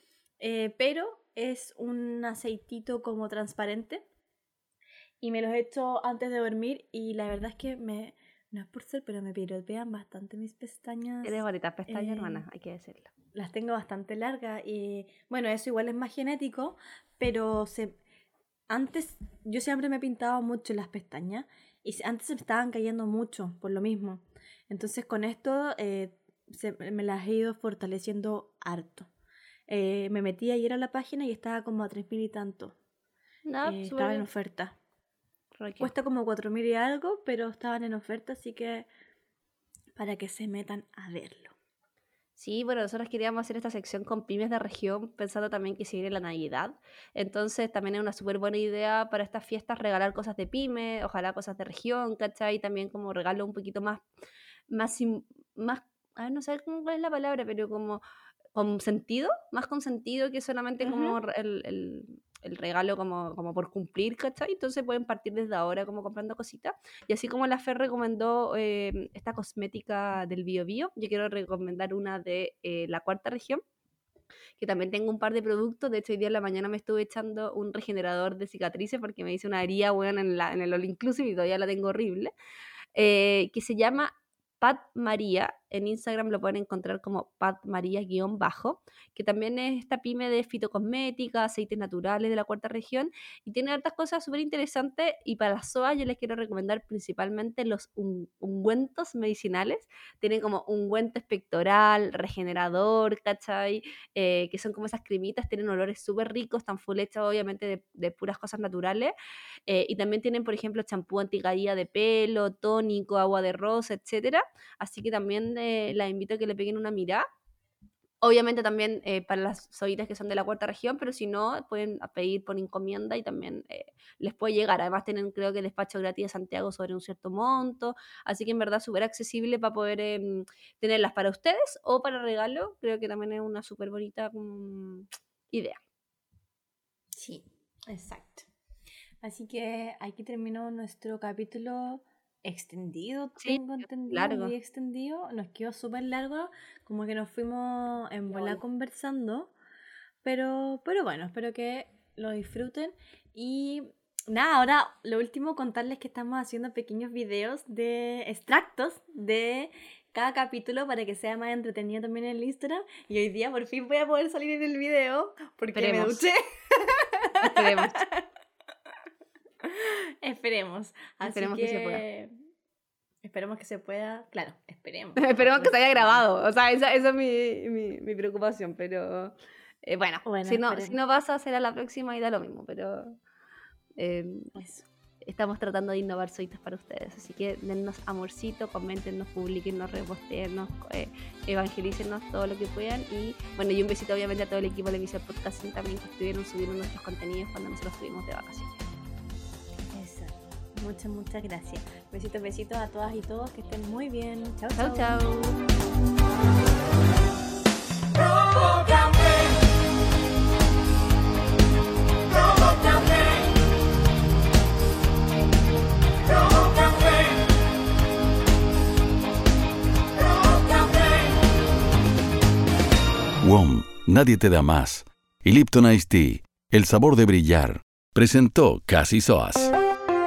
eh, pero es un aceitito como transparente. Y me los he hecho antes de dormir y la verdad es que me, no es por ser, pero me pirotean bastante mis pestañas. Tienes bonitas pestañas, eh, hermana, hay que decirlo. Las tengo bastante largas y bueno, eso igual es más genético, pero se, antes yo siempre me he pintado mucho las pestañas y antes se me estaban cayendo mucho por lo mismo. Entonces con esto eh, se- me las he ido fortaleciendo harto. Eh, me metí ayer a la página y estaba como a 3.000 y tanto. No, Eh, súper estaban en oferta. Cuesta como 4.000 y algo, pero estaban en oferta, así que para que se metan a verlo. Sí, bueno, nosotros queríamos hacer esta sección con pymes de región, pensando también que se viene la Navidad. Entonces, también es una súper buena idea para estas fiestas regalar cosas de pyme, ojalá cosas de región, ¿cachai? También como regalo un poquito más, más, más, a ver, no sé cómo- cuál es la palabra, pero como con sentido, más con sentido que solamente como re- el, el- el regalo como, como por cumplir, ¿cachai? Entonces pueden partir desde ahora como comprando cositas. Y así como la Fer recomendó eh, esta cosmética del Bio Bio, yo quiero recomendar una de eh, la cuarta región, que también tengo un par de productos. De hecho, hoy día en la mañana me estuve echando un regenerador de cicatrices porque me hice una herida buena en, la, en el All Inclusive y todavía la tengo horrible, eh, que se llama Pat María. En Instagram lo pueden encontrar como Pat María-bajo, que también es esta pyme de fitocosmética, aceites naturales de la cuarta región y tiene hartas cosas súper interesantes. Y para las SOA yo les quiero recomendar principalmente los un- ungüentos medicinales. Tienen como ungüento espectoral, regenerador, ¿cachai? Eh, que son como esas cremitas, tienen olores súper ricos, están full hechos obviamente de, de puras cosas naturales. Eh, y también tienen, por ejemplo, champú anticaída de pelo, tónico, agua de rosa, etcétera. Así que también eh, las invito a que le peguen una mirada. Obviamente también eh, para las soitas que son de la cuarta región, pero si no, pueden pedir por encomienda y también eh, les puede llegar. Además tienen creo que despacho gratis de Santiago sobre un cierto monto. Así que en verdad súper accesible para poder em, tenerlas para ustedes o para regalo. Creo que también es una súper bonita mm, idea. Sí, exacto. Así que aquí terminó nuestro capítulo extendido, Sí, tengo entendido, largo. muy extendido. Nos quedó súper largo, como que nos fuimos en bola conversando. Pero, pero bueno, espero que lo disfruten. Y nada, ahora lo último, contarles que estamos haciendo pequeños videos de extractos de cada capítulo para que sea más entretenido también en el Instagram. Y hoy día por fin voy a poder salir en el video porque me Esperemos. duché. Esperemos. Esperemos. Así Esperemos que se pueda. Esperemos que se pueda. Claro, esperemos. Esperemos que se haya grabado. O sea, esa, esa es mi, mi, mi preocupación. Pero eh, bueno, Bueno, si, no, si no pasa, será la próxima y da lo mismo. Pero eh, Eso. estamos tratando de innovar soitas para ustedes. Así que dennos amorcito, coméntenos, publiquennos, reposteennos, eh, evangelícenos todo lo que puedan. Y bueno, y un besito obviamente a todo el equipo de Emisor Podcasting también que estuvieron subiendo nuestros contenidos cuando nosotros estuvimos de vacaciones. Muchas, muchas gracias. Besitos, besitos a todas y todos. Que estén muy bien. Chao, Chau, chau. Provócame. Provócame. Provócame. Provócame. WOM, nadie te da más. Y Lipton Ice Tea, el sabor de brillar. Presentó Casi Soas.